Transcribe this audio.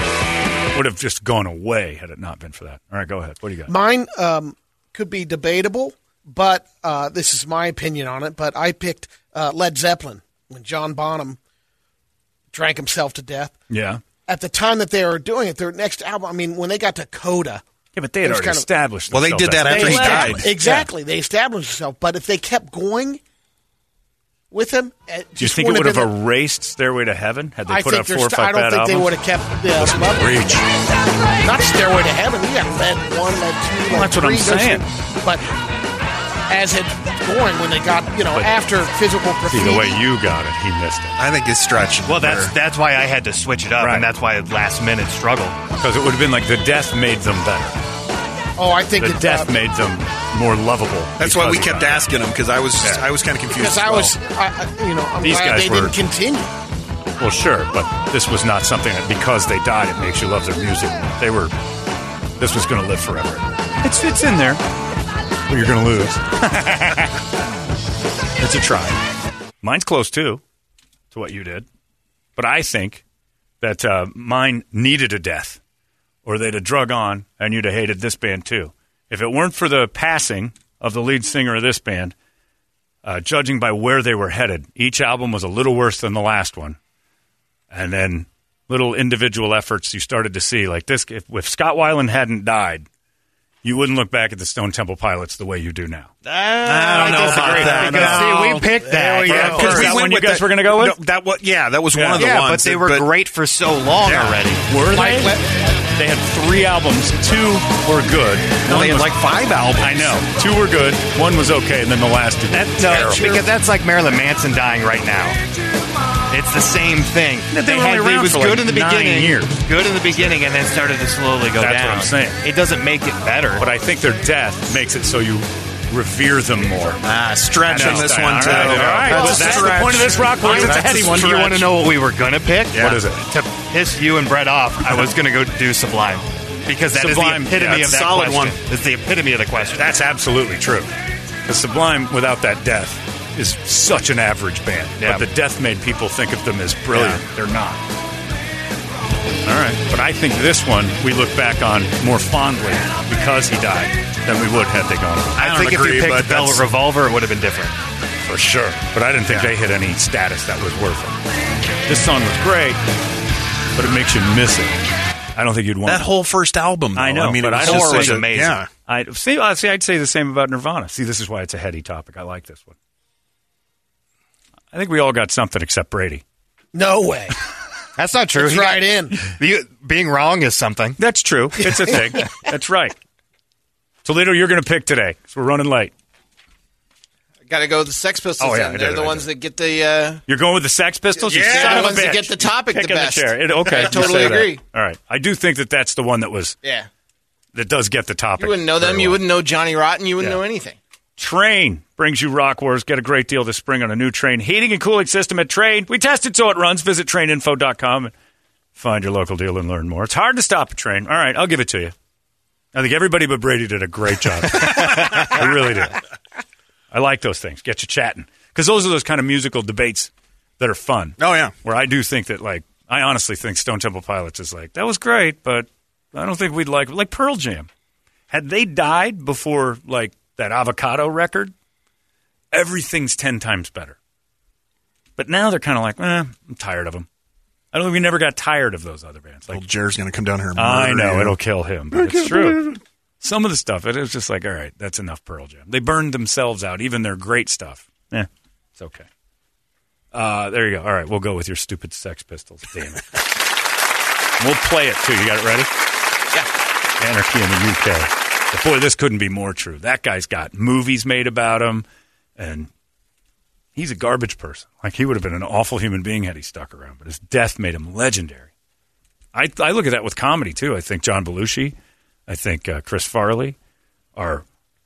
would have just gone away had it not been for that. All right, go ahead. What do you got? Mine um, could be debatable, but uh, this is my opinion on it. But I picked uh, Led Zeppelin when John Bonham drank himself to death. yeah. At the time that they were doing it, their next album, I mean, when they got to Coda. Yeah, but they had It was already kind of- established. Well, they themselves did that as- after he They died. established- Exactly. They established themselves. But if they kept going with him, it Do you just think it would wouldn't have been the- erased Stairway to Heaven had they I put out think four there's. or st- I five bad don't think they would albums? have kept the level. Reach. Not Stairway to Heaven. You got Lead One, Lead Two, Lead Well, that's what I'm Three. those saying. things. But as it going when they got you know after physical See, graffiti, the way you got it, he missed it. I think it's stretching. Well, that's that's why I had to switch it up, Right. and that's why last minute struggle. Because it would have been like the death made them better. oh, I think The it, death made them more lovable. That's why we because of kept that. asking him because I was Yeah. I was kind of confused. because as I well. was I, I- you know I'm These glad guys they were- didn't continue. Well, sure, but this was not something that because they died, it makes you love their music. They were. This was going to live forever. It's it's in there. But you're going to lose. it's a try. Mine's close too to what you did, but I think that uh, mine needed a death, or they'd have drug on, and you'd have hated this band too. If it weren't for the passing of the lead singer of this band, uh, judging by where they were headed, each album was a little worse than the last one and then little individual efforts you started to see like this if, if scott weiland hadn't died you wouldn't look back at the stone temple pilots the way you do now I know about that. Because, see, we picked that. we go. Is that one you guys were gonna go with? No, that was, yeah, that was one of the yeah, but ones. they that- were great for so long Yeah. already. were Like, they let- they had three albums two were good No, One they was- had like five albums. i know two were good one was okay and then the last two uh, That, no, because that's like Marilyn Manson dying right now. It's the same thing. They were had- only around it was for good like in the nine beginning. years. Good in the beginning, and then started to slowly go That's what down. I'm saying. It doesn't make it better. But I think their death makes it so you revere them more. Ah, stretch on No. this one, All too. right, all right. That's Well, a that's stretch. the point of this rock quiz. It's a That's heady one. Do you want to know what we were gonna pick? Yeah. What is it? To piss you and Brett off, I was gonna go do Sublime because that is Sublime, the epitome yeah, of that solid question. one. It's the epitome of the question. That's absolutely true. The Sublime, without that death, is such an average band. Yeah. But the death made people think of them as brilliant. They're not. All right. But I think this one we look back on more fondly because he died than we would had they gone. on. I, think agree, if you but picked Velvet that's- Revolver, it would have been different. for sure. But I didn't think they hit any status that was worth it. This song was great, but it makes you miss it. I don't think you'd want That whole first album. Though. I know, I mean, but it was I'm just just such saying- a- Yeah. I see. I see. I'd say the same about Nirvana. See, this is why it's a heady topic. I like this one. I think we all got something except Brady. No way. That's not true. It's He got- right in. You- being wrong is something. That's true. It's a thing. That's right. Toledo, you're going to pick today. So we're running late. Got to go with the Sex Pistols. Oh, yeah, I then. did They're it, the I ones that get the. Uh, You're going with the Sex Pistols. you Yeah, son the of a ones that bitch. get the topic the Picking best. chair. It- okay, I you totally say that. agree. All right, I do think that that's the one that was yeah, that does get the topic. you wouldn't know them. very You well. wouldn't know Johnny Rotten. You wouldn't Yeah. know anything. Train brings you Rock Wars. Get a great deal this spring on a new train heating and cooling system at Train. We test it so it runs. Visit traininfo.com and find your local deal and learn more. It's hard to stop a train. All right, I'll give it to you. I think everybody but Brady did a great job. I really did. I like those things. Get you chatting because those are those kind of musical debates that are fun. Oh, yeah. Where I do think that, like, I honestly think Stone Temple Pilots is like that was great, but I don't think we'd like like Pearl Jam. Had they died before like that avocado record, everything's ten times better. But now they're kind of like, eh, I'm tired of them. I don't think we never got tired of those other bands. Like Old Jer's going to come down here and I murder know you. it'll kill him, but it's true. Some of the stuff, it was just like, all right, that's enough Pearl Jam. They burned themselves out, even their great stuff. Yeah, it's okay. Uh, there you go. All right, we'll go with your stupid Sex Pistols. Damn it. we'll play it too. You got it ready? Yeah. Anarchy in the UK. But boy, this couldn't be more true. That guy's got movies made about him, and he's a garbage person. Like he would have been an awful human being had he stuck around, but his death made him legendary. I, I look at that with comedy too. I think John Belushi, I think uh, Chris Farley are